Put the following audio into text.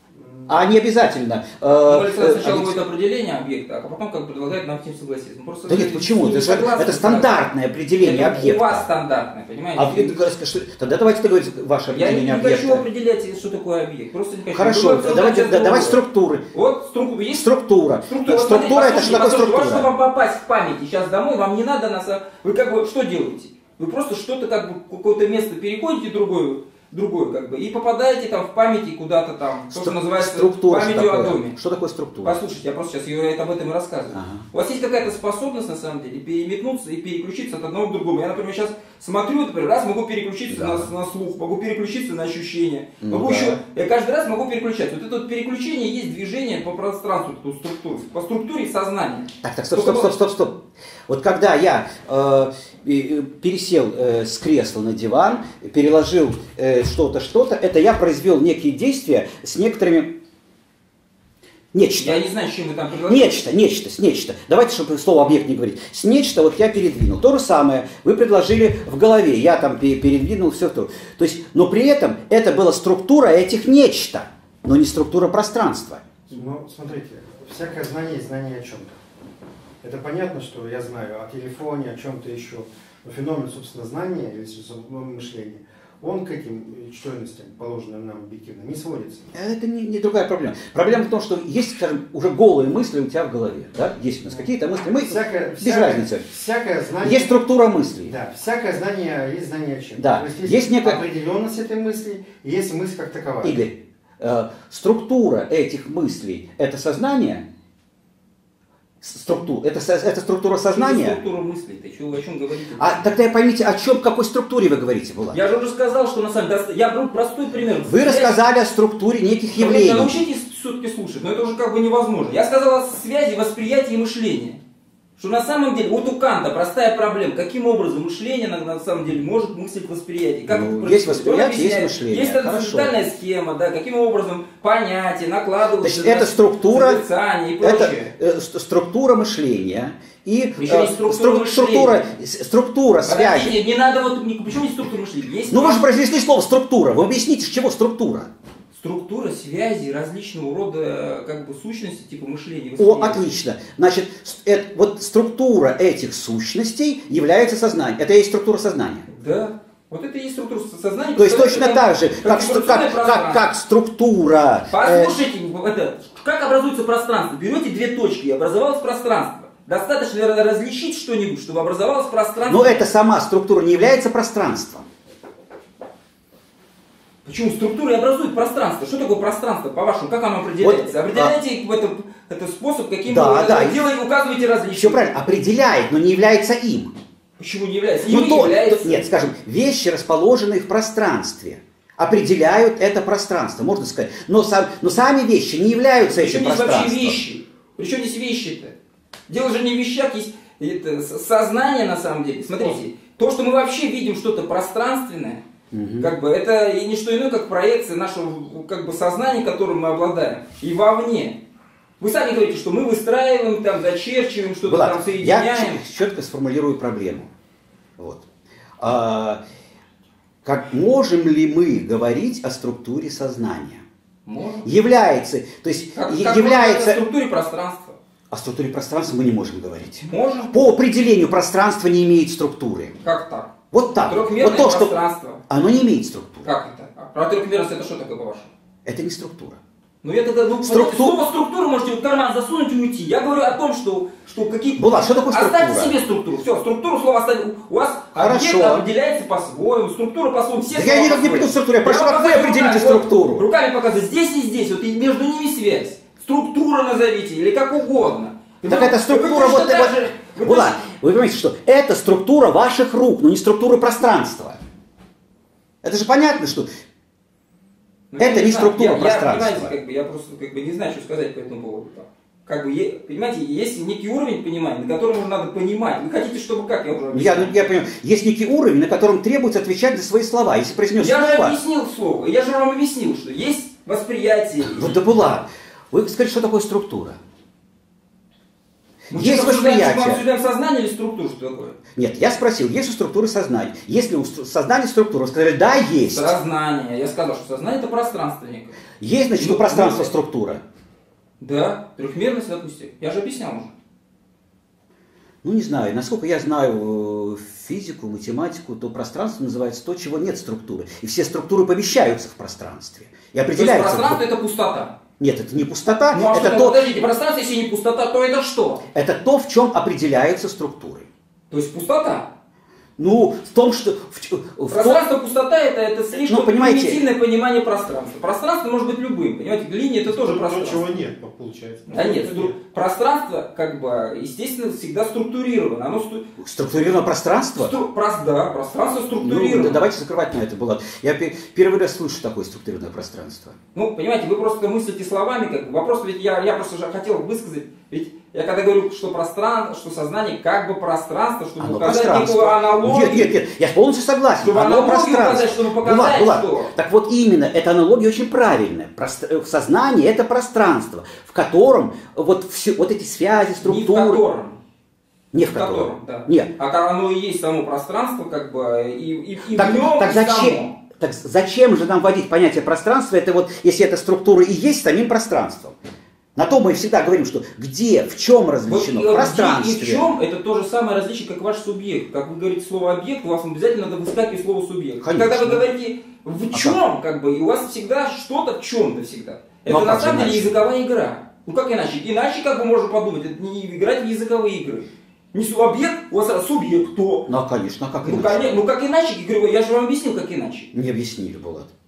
А не обязательно. э, Ну, Александр э, сначала будет определение объекта, а потом как предлагает нам с ним согласиться. Мы просто Да нет, почему? Это, согласны стандартное определение Это объекта. У вас стандартное, понимаете? А вы говорите, что- Тогда давайте договоримся ваше Я не, определение не хочу объекта. определять, что такое объект. Просто не хочу. Хорошо, давайте, да- структуры. Вот структура есть Структура. Структура, Так, структура это что такое Вот, чтобы структура? вам попасть в память сейчас домой, вам не надо нас... Вы как бы что делаете? Вы просто что-то как бы какое-то место переходите другое, другое как бы, и попадаете там в памяти куда-то там, то, что Стру- называется структура. Что памятью о такое? доме. Что такое структура? Послушайте, я просто сейчас я об этом и рассказываю. Ага. У вас есть какая-то способность, на самом деле, переметнуться и переключиться от одного к другому. Я, например, сейчас смотрю, например, раз могу переключиться Да. на, на слух, могу переключиться на ощущения. Ну могу да. еще, я каждый раз могу переключаться. Вот это вот переключение есть движение по пространству, эту структуру, по структуре сознания. Так, так, стоп, стоп, стоп, стоп, стоп. Вот когда я э, и пересел э, с кресла на диван, переложил э, что-то, что-то, это я произвел некие действия с некоторыми... Нечто. Я не знаю, с чем вы там предложили. Нечто, нечто, с нечто. Давайте, чтобы слово объект не говорить. С нечто вот я передвинул. То же самое вы предложили в голове. Я там пе- передвинул все то. То есть, но при этом это была структура этих нечто, но не структура пространства. Ну, смотрите, всякое знание есть знание о чем-то. Это понятно, что я знаю о телефоне, о чем-то еще. Но феномен, собственно, знания или собственно, мышления, он к этим чтойностям, положенным нам объективно, не сводится. Это не, не другая проблема. Проблема в том, что есть, скажем, уже голые мысли у тебя в голове. Да? Есть у нас какие-то мысли. Мы, Всякое, без всякое- разницы. Всякое знание... Есть структура мыслей. Да, всякое знание есть знание о чем. Да, То есть есть, есть некая- определенность этой мысли, есть мысль как таковая. Игорь, э, структура этих мыслей – это сознание? Структура, это, это структура сознания? структура мыслей? Ты чё, о чем говорите? А тогда поймите, о чем, какой структуре вы говорите, была? Я же уже сказал, что на самом деле, я беру простой пример. Вы Связь- рассказали о структуре неких Вы явлений. научитесь все-таки слушать, но это уже как бы невозможно. Я сказал о связи восприятия и мышления. Что на самом деле, вот у Канта простая проблема. Каким образом мышление на, на самом деле может мыслить восприятие? Как Ну, это есть восприятие, есть мышление. Есть трансцендентальная схема, да, каким образом понятия накладываются Значит, это структура, и Это прочее. э, ст- структура мышления и есть структура стру- структура, структура связи. Подождите, не надо вот, не- почему не структура мышления? Есть Ну вы же произнесли слово структура. Вы объясните, с чего структура? Структура связи различного рода как бы сущности, типа мышления. О, отлично. Значит, с- э- вот структура этих сущностей является сознание. Это и есть структура сознания. Да. Вот это и есть структура сознания. То есть точно так же, как, как, как, как структура. э, Послушайте, это, как образуется пространство? Берете две точки, и образовалось пространство. Достаточно ра- различить что-нибудь, чтобы образовалось пространство. но эта сама структура не является пространством. Почему структура и образует пространство? Что такое пространство, по-вашему? Как оно определяется? Вот, а Определяйте в этом, это способ, каким Да, вы да. делаете, указываете различия. Все правильно, определяет, но не является им. Почему не является? Ну, Им то- является. то- нет, скажем, вещи, расположенные в пространстве, определяют это пространство, можно сказать. Но, сам- но сами вещи не являются Причем этим здесь вообще пространством. вещи? Причем здесь вещи-то? Дело же не в вещах, есть это сознание на самом деле. Смотрите, то, что мы вообще видим что-то пространственное, как бы это и не что иное, как проекция нашего как бы сознания, которым мы обладаем, и вовне. Вы сами говорите, что мы выстраиваем, там, зачерчиваем, что-то Влад, там я соединяем. ч- четко сформулирую проблему. Вот. А, как можем ли мы говорить о структуре сознания? Можем. Является, то есть Как, как является... о структуре пространства. О структуре пространства мы не можем говорить. Можем. По определению пространство не имеет структуры. Как так? Вот так. Вот то, что. Оно не имеет структуры. Как это? А про трехмерность это что такое, по-вашему? Это не структура. Ну я тогда, ну, Структу- слово структуру можете в карман засунуть и уйти. Я говорю о том, что, что какие... Булат, что такое Оставьте структура? себе структуру. Все, структуру слово оставьте. У вас Хорошо. определяется по-своему, структура по-своему. Все Да я никак не буду структуру, я прошу, как вы определите руками, вот, структуру. руками показываю. Здесь и здесь. Вот и между ними связь. Структура назовите или как угодно. Так это вы структура вот, так вот Булат, точно- вы понимаете, что это структура ваших рук, но не структура пространства. Это же понятно, что Ну, Это я не знаю, структура я- я, пространства. понимаете, как бы, я просто как бы не знаю, что сказать по этому поводу. Как бы, понимаете, есть некий уровень понимания, на котором уже надо понимать. Вы хотите, чтобы как? Я уже я, объяснил. ну, я понимаю, есть некий уровень, на котором требуется отвечать за свои слова. Если произнес Я же слово, объяснил слово, я же вам объяснил, что есть восприятие. вот да Булат, вы скажите, что такое структура? Мы есть восприятие. обсуждаем сознание или структуру, что такое? Нет, я спросил, есть у структуры сознания? Есть ли у сознания структура? Вы сказали, да, есть. Сознание. Я сказал, что сознание это пространство некое. Есть, значит, у Ну, пространства ну, структура. Да, трехмерность, допустим. Я же объяснял уже. Ну, не знаю, насколько я знаю э, физику, математику, то пространство называется то, чего нет структуры. И все структуры помещаются в пространстве. И То есть определяются. пространство это пустота. Нет, это не пустота, Ну а что это, это, то, подождите, пространство, если не пустота, то это что? это то, в чем определяются структуры. То есть пустота. Ну, в том, что... В, в том- Пространство пустота это, это слишком Ну, понимаете- примитивное понимание пространства. Пространство может быть любым. Понимаете, линия это тоже То, пространство. чего нет, получается. Да нет, стру- пространство, как бы, естественно, всегда структурировано. Оно стру... Структурировано пространство? стру- прос- да, пространство Ну, структурировано. да, давайте закрывать на это, Булат. Я пе- первый раз слышу такое структурированное пространство. Ну, понимаете, вы просто мыслите словами, как бы. Вопрос ведь я, я просто же хотел высказать, ведь я когда говорю, что пространство, что сознание как бы пространство, чтобы Оно указать пространство. некую аналогию. Нет, нет, нет, я полностью согласен. Чтобы Оно пространство. указать, чтобы показать, Булат, Булат, что- Так вот именно, эта аналогия очень правильная. Прост- э, Сознание это пространство, в котором вот, все, вот эти связи, Не в структуры... котором. Не в В котором. котором, да. Нет. А оно и есть само пространство, как бы, и, и, и Так, в нем, так зачем? само. Так зачем же нам вводить понятие пространства? Это вот, если эта структура и есть самим пространством. На то мы всегда говорим, что где, в чем различено, Вот, в э, пространстве. где И в чем это то же самое различие, как ваш субъект. Как вы говорите слово объект, у вас обязательно надо выскакивать слово субъект. Конечно. Когда вы говорите в А чем, как бы, и у вас всегда что-то в чем-то всегда. Ну, Это а на как же самом деле иначе? языковая игра. Ну как иначе? Иначе, как бы можно подумать, это не играть в языковые игры. Не су- объект, у вас сразу субъект, кто? Ну, конечно, а как Ну, иначе? коне- ну как иначе? Я говорю, я же вам объяснил, как иначе. Не объяснили, Булат.